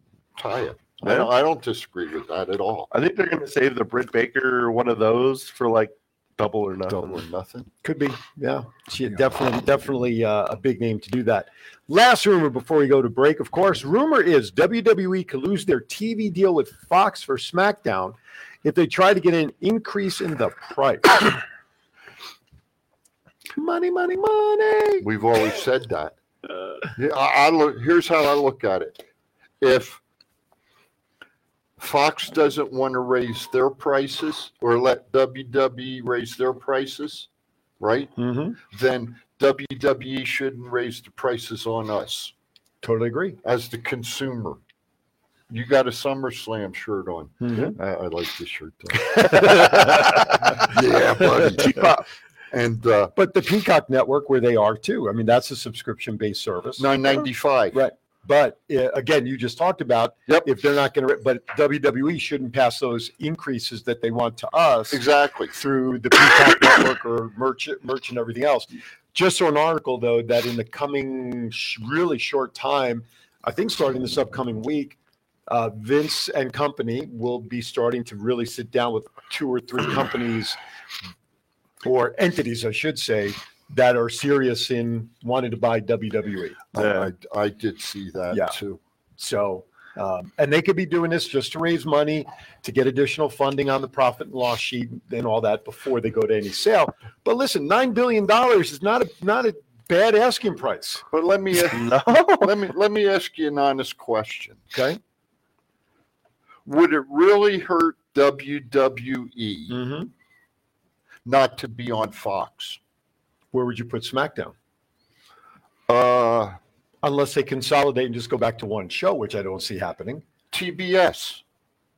Taya? I, don't, I don't disagree with that at all. I think they're going to save the Britt Baker or one of those for like double or nothing. Double or nothing. Could be, yeah. She definitely, definitely uh, a big name to do that. Last rumor before we go to break, of course. Rumor is WWE could lose their TV deal with Fox for SmackDown if they try to get an increase in the price. money, money, money. We've always said that. Yeah, I, I look. Here's how I look at it. If Fox doesn't want to raise their prices or let WWE raise their prices, right? Mm-hmm. Then WWE shouldn't raise the prices on us Totally agree. as the consumer. You got a SummerSlam shirt on. Mm-hmm. I, I like this shirt. though. yeah, buddy. And uh, But the Peacock Network, where they are too. I mean, that's a subscription-based service. nine ninety five. Right. But uh, again, you just talked about Yep. if they're not going to, but WWE shouldn't pass those increases that they want to us Exactly. through the Peacock Network or merch, merch and everything else. Just saw an article though that in the coming sh- really short time, I think starting this upcoming week, uh, Vince and company will be starting to really sit down with two or three companies or entities, I should say, that are serious in wanting to buy E. WWE. I, I, I did see that Yeah. too. So, um, and they could be doing this just to raise money to get additional funding on the profit and loss sheet and all that before they go to any sale. But listen, nine billion dollars is not a not a bad asking price. But let me No. let me let me ask you an honest question. Okay. Would it really hurt WWE Mm-hmm. not to be on Fox? Where would you put SmackDown? Uh, Unless they consolidate and just go back to one show, which I don't see happening. TBS,